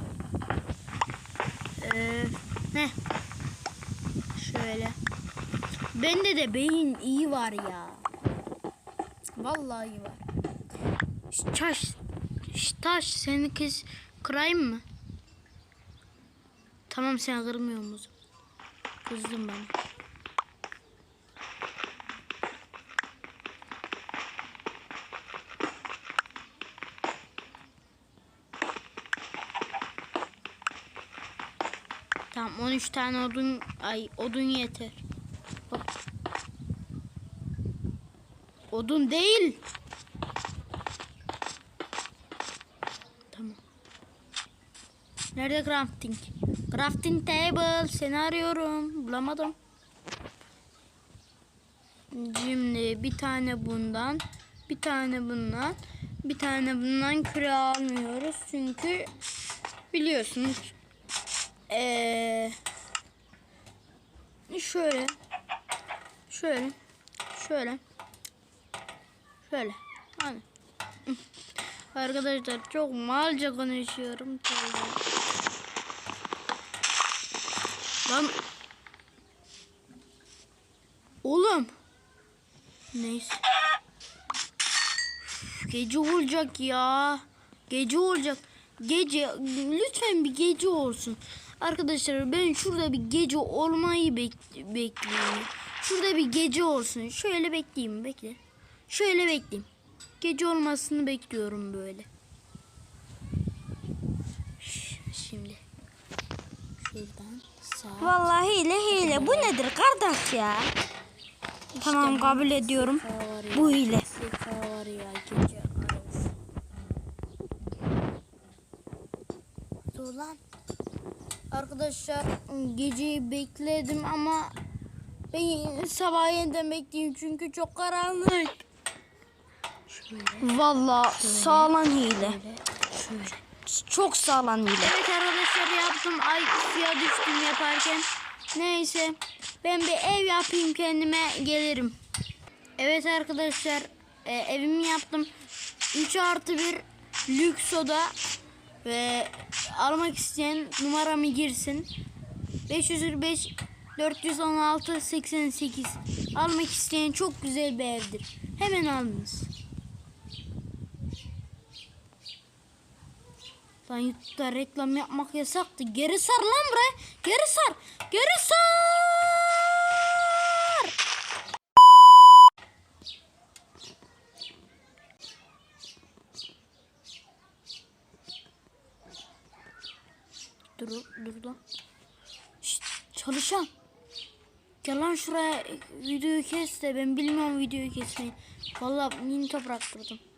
Ee, ne? Şöyle. Bende de beyin iyi var ya. Vallahi iyi var. Taş. Taş seni kız kırayım mı? Tamam sen kırmıyor musun? Kızdın bana. Tamam 13 tane odun ay odun yeter. Bak. Odun değil. Tamam. Nerede crafting? Crafting table seni arıyorum. Bulamadım. Şimdi bir tane bundan, bir tane bundan, bir tane bundan küre almıyoruz çünkü biliyorsunuz ee, şöyle şöyle şöyle şöyle. Hani arkadaşlar çok malca konuşuyorum. Lan. Oğlum. Neyse. Gece olacak ya. Gece olacak. Gece lütfen bir gece olsun Arkadaşlar ben şurada bir gece olmayı bek- bekliyorum. Şurada bir gece olsun. Şöyle bekleyeyim bekle. Şöyle bekleyeyim. Gece olmasını bekliyorum böyle. Şimdi. Şuradan sağ. Vallahi hile hile. Bu nedir kardeş ya? Tamam kabul ediyorum. ya. Bu hile. Sefa var ya gece arası. Dur lan. Arkadaşlar geceyi bekledim ama ben sabah yeniden bekleyeyim çünkü çok karanlık. Şöyle, Vallahi sağlam hile. şöyle, şöyle. Çok sağlam hile. Evet arkadaşlar yaptım. Ay suya düştüm yaparken. Neyse. Ben bir ev yapayım kendime gelirim. Evet arkadaşlar. e, evimi yaptım. 3 artı 1 lüks oda. Ve almak isteyen numaramı girsin. 505 416 88 almak isteyen çok güzel bir evdir. Hemen alınız. Lan YouTube'da reklam yapmak yasaktı. Geri sar lan buraya. Geri sar. Geri sar. Dur, dur lan. Çalışan. Gel lan şuraya videoyu kes de ben bilmiyorum videoyu kesmeyi. Vallahi mini toprak durdum.